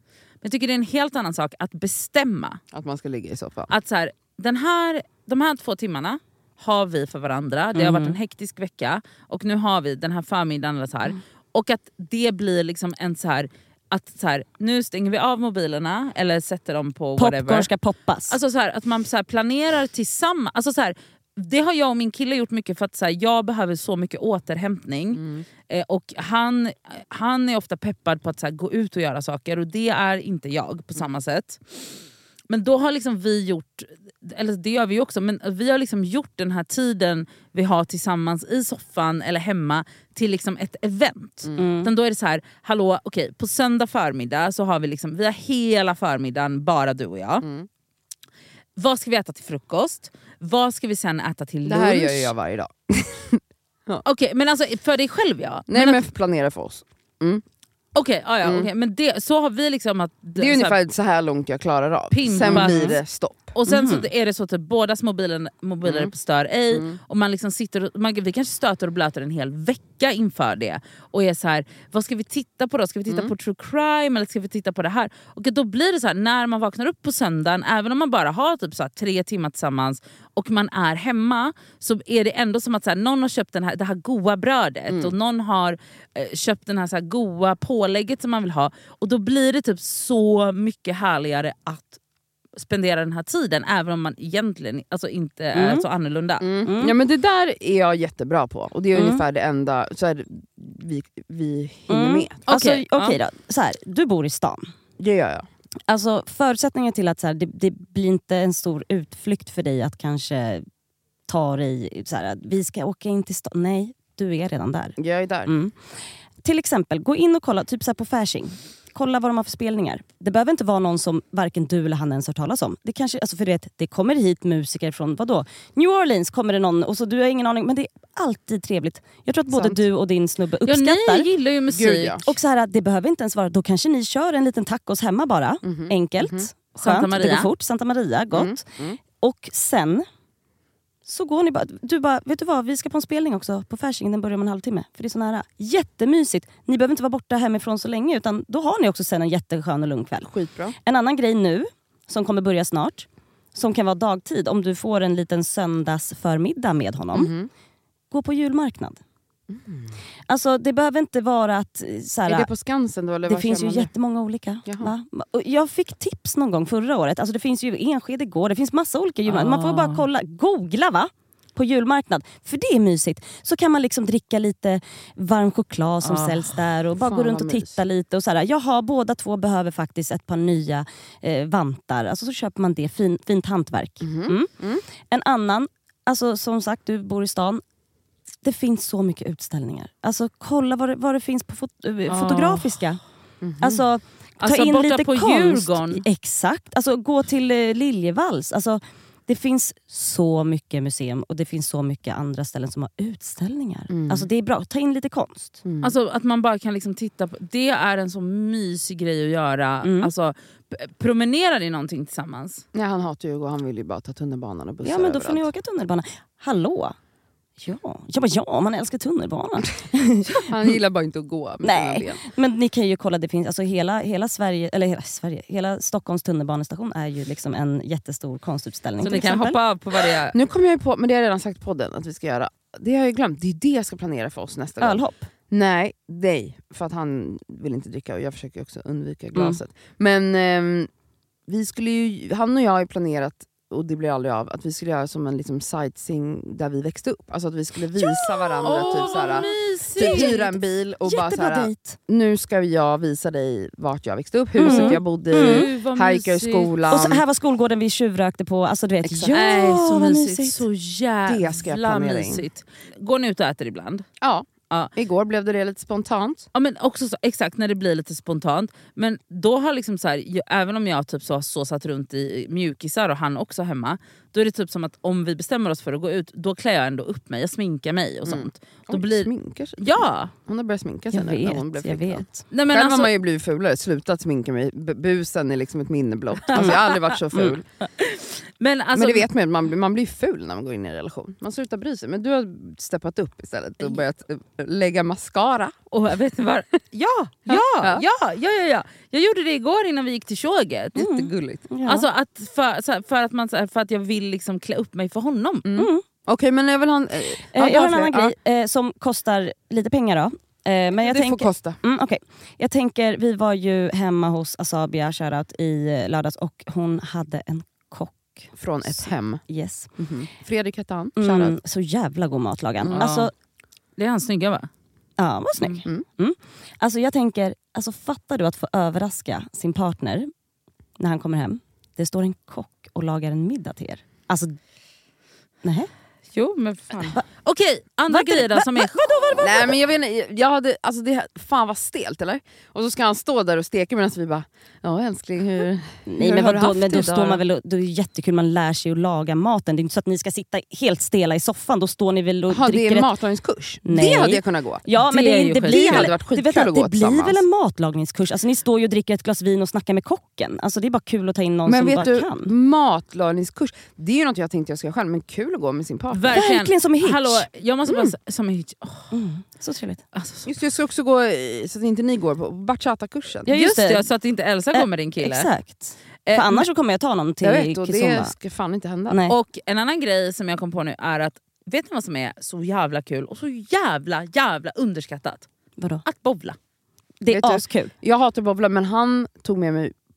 Men jag tycker det är en helt annan sak att bestämma Att man ska ligga i soffan. att så här, den här, de här två timmarna har vi för varandra. Det har Mm. varit en hektisk vecka och nu har vi den här förmiddagen. Eller så här. Mm. Och att det blir liksom en så här att så här, nu stänger vi av mobilerna eller sätter dem på whatever. Popcorn ska poppas. Alltså så här, att man så här planerar tillsammans. Alltså så här, det har jag och min kille gjort mycket för att så här, jag behöver så mycket återhämtning. Eh, och han, han är ofta peppad på att så här, gå ut och göra saker och det är inte jag på samma sätt. Men då har liksom vi gjort, eller det gör vi ju också, men vi har liksom gjort den här tiden vi har tillsammans i soffan eller hemma till liksom ett event. Mm. Utan då är det så här, hallå, okej, på söndag förmiddag så har vi liksom, vi har hela förmiddagen bara du och jag. Mm. Vad ska vi äta till frukost? Vad ska vi sen äta till det lunch? här gör ju jag varje dag. Okej, men alltså för dig själv ja. Nej men men, att- planera för oss. Okej, ja, ja, okej, men det, så har vi liksom att... Det är ungefär så här långt jag klarar av. Pimpa. Sen blir det stopp. Och sen så är det så att typ bådas mobiler, mobiler är på stör ej. Och man liksom sitter och, man, vi kanske stöter och blöter en hel vecka inför det. Och är så här, vad ska vi titta på då? Ska vi titta på true crime eller ska vi titta på det här? Och då blir det så här, när man vaknar upp på söndagen, även om man bara har typ så här, tre timmar tillsammans och man är hemma, så är det ändå som att så här, någon har köpt den här, det här goa brödet och någon har eh, köpt den här, så här goa pålägget som man vill ha. Och då blir det typ så mycket härligare att spendera den här tiden även om man egentligen alltså, inte är så annorlunda. Mm. Ja men det där är jag jättebra på och det Mm. är ungefär det enda så här, vi, vi hinner Mm. med. Alltså, Okej, Okej då, så här, du bor i stan. Det gör jag. Alltså, förutsättningen till att så här, det, det blir inte en stor utflykt för dig att kanske ta dig... Så här, att vi ska åka in till stan. Nej, du är redan där. Jag är där. Mm. Till exempel, gå in och kolla typ så här på Fasching. Kolla vad de har för spelningar. Det behöver inte vara någon som varken du eller han ens hört talas om. Det, kanske, alltså för det, det kommer hit musiker från vadå? New Orleans kommer det någon och så du har ingen aning. Men det är alltid trevligt. Jag tror att både Sant. du och din snubbe Ja, uppskattar. ni gillar ju musik. Gud, ja. Och så här, att det behöver inte ens vara, då kanske ni kör en liten tacos hemma bara. Enkelt, Mhm, Santa skönt, det Maria. Mm, går fort. Santa Maria, gott. Och sen så går ni bara, du bara, vet du vad vi ska på en spelning också på Fasching, den börjar om en halvtimme. För det är så nära. Jättemysigt. Ni behöver inte vara borta hemifrån så länge utan då har ni också sen en jätteskön och lugn kväll. Skitbra. En annan grej nu, som kommer börja snart, som kan vara Mhm. dagtid om du får en liten söndagsförmiddag med honom. Gå på julmarknad. Alltså det behöver inte vara att... eh, Så här, Mm. Är det på Skansen då? Eller det var finns kör ju man det? jättemånga olika. Jaha. Va? Och Jag fick tips någon gång förra året. Alltså det finns ju Enskede gård, det finns massa olika julmarknader. Man får Ah. bara kolla, googla va? på julmarknad. För det är mysigt. Så kan man liksom dricka lite varm choklad som Ah, säljs där och bara fan gå runt vad och mys. titta lite. Och så här, Jaha, båda två behöver faktiskt ett par nya eh, vantar. Alltså så köper man det, fin, fint hantverk. Mhm. Mm. En annan, alltså som sagt du bor i stan. Det finns så mycket utställningar. Alltså kolla vad det, vad det finns på fot, eh, Ah. fotografiska. Alltså ta Mm. Alltså, in borta lite på konst. Djurgården. Exakt. Alltså gå till eh, Liljevalchs. Alltså, det finns så mycket museum och det finns så mycket andra ställen som har utställningar. Mm. Alltså det är bra, ta in lite konst. Alltså att man bara kan liksom titta på, det är en så mysig grej att göra. Alltså, p- promenerar ni någonting tillsammans? Nej, han hatar ju att gå. Han vill ju bara ta tunnelbanan och bussar Ja men då får ni överallt. åka tunnelbana. Hallå? Ja, jag bara, ja man älskar tunnelbanan. Han gillar bara inte att gå med sina Nej, ben. men ni kan ju kolla, det finns alltså hela, hela Sverige, eller hela Sverige, hela Stockholms tunnelbanestation är ju liksom en jättestor konstutställning Så till ni kan exempel. hoppa av på varje... Nu kommer jag ju på, men det har jag redan sagt på podden att vi ska göra. Det har jag ju glömt. Det är det jag ska planera för oss nästa gång. Ölhopp. Nej, dig. För att han vill inte dricka och jag försöker också undvika Mm. glaset. Men ehm, vi skulle ju, han och jag har ju planerat, och det blir aldrig av, att vi skulle göra som en liksom sightseeing där vi växte upp. Alltså att vi skulle visa varandra. typ, såhär, typ mysigt! hyra en bil och bara Jättebra såhär, dejt. nu ska jag visa dig vart jag växte upp, huset Mm. jag bodde i, Gud, vad mysigt. hikerskolan. Och så, här var skolgården vi tjuvrökte på. Alltså du vet, Exakt. ja Nej, så vad mysigt. mysigt. Så jävla Det ska jag planera in. mysigt. Går ni ut och äter ibland? Ja. Ja. Igår blev det det lite spontant. Ja, men också så, exakt, när det blir lite spontant. Men då har liksom så här, ju- även om jag typ så, så satt runt i mjukisar och han också hemma, då är det typ som att om vi bestämmer oss för att gå ut, då klär jag ändå upp mig, jag sminkar mig och sånt. Då Mm. Oj, blir, sminkar sig. ja! Hon har börjat sminka sig Jag nu när hon blev vet, jag flickvän. vet. Nej, men Själv har alltså, man ju blivit fulare, slutat sminka mig. B- busen är liksom ett minne blott. Mm. Alltså, jag har aldrig varit så ful. men, alltså, men det vet man ju, man, blir- man blir ful när man går in i en relation. Man slutar bry sig. Men du har steppat upp istället och börjat eh, lägga mascara. Och jag vet inte var, ja, ja, ja, ja, ja, ja. Jag gjorde det igår innan vi gick till tjoget. Mm. Jättegulligt. Ja. Alltså att för, så här, för, att man, så här, för att jag vill liksom klä upp mig för honom. Okej men jag vill ha en... eh, Mm. Eh, ja, du jag har en fler. annan Ja, grej eh, som kostar lite pengar då. Eh, men jag det tänker, får kosta. Mm, okej. Jag tänker, vi var ju hemma hos Asabia shoutout, i eh, lördags och hon hade en kock. Från ett hem. Yes. Fredrik hette han. Mm, Mm. så jävla god mat lagade han. Mm. Alltså, Det är han snygga va? Ja, vad snygg. Mm. Mm. Alltså jag tänker, alltså fattar du att få överraska sin partner när han kommer hem? Det står en kock och lagar en middag till er. Alltså, nej. Jo men fan. Okej, andra grejer då som är... Nej men jag vet inte, jag hade, alltså det, här- fan vad stelt eller? Och så ska han stå där och steka medan vi bara, ja älskling hur... Nej Hur men har du vadå, haft men det då idag står då? man väl och, då är det jättekul, man lär sig att laga maten. Det är inte så att ni ska sitta helt stela i soffan, då står ni väl och Jaha, det dricker är ett- matlagningskurs? Nej. Det hade jag kunnat gå. Ja, men Det det, är är- ju det skit. blir, Det hade varit du vet skitkul att gå Det blir väl tillsammans. en matlagningskurs? Alltså, ni står ju och dricker ett glas vin och snackar med kocken. Alltså, det är bara kul att ta in någon Men som bara vet du, kan. matlagningskurs, det är ju något jag tänkte jag ska göra själv, men kul att gå med sin partner. Verkligen. Verkligen som i Hitch. Mm. Hallå, jag måste bara säga, som i Hitch. Åh, Så trevligt. alltså, så. Just det, jag ska också gå, eh, så att inte ni går, på bachata-kursen. Ja, Just, just det, det. så att inte Elsa Eh, går med din kille. Exakt. Eh, För annars så kommer jag ta någon till jag vet, och Kizomba. det ska fan inte hända. Nej. Och en annan grej som jag kom på nu är att, vet ni vad som är så jävla kul och så jävla jävla underskattat? Vadå? Att bowla. Det Vet du- är askul. Jag hatar bowla, men han tog med mig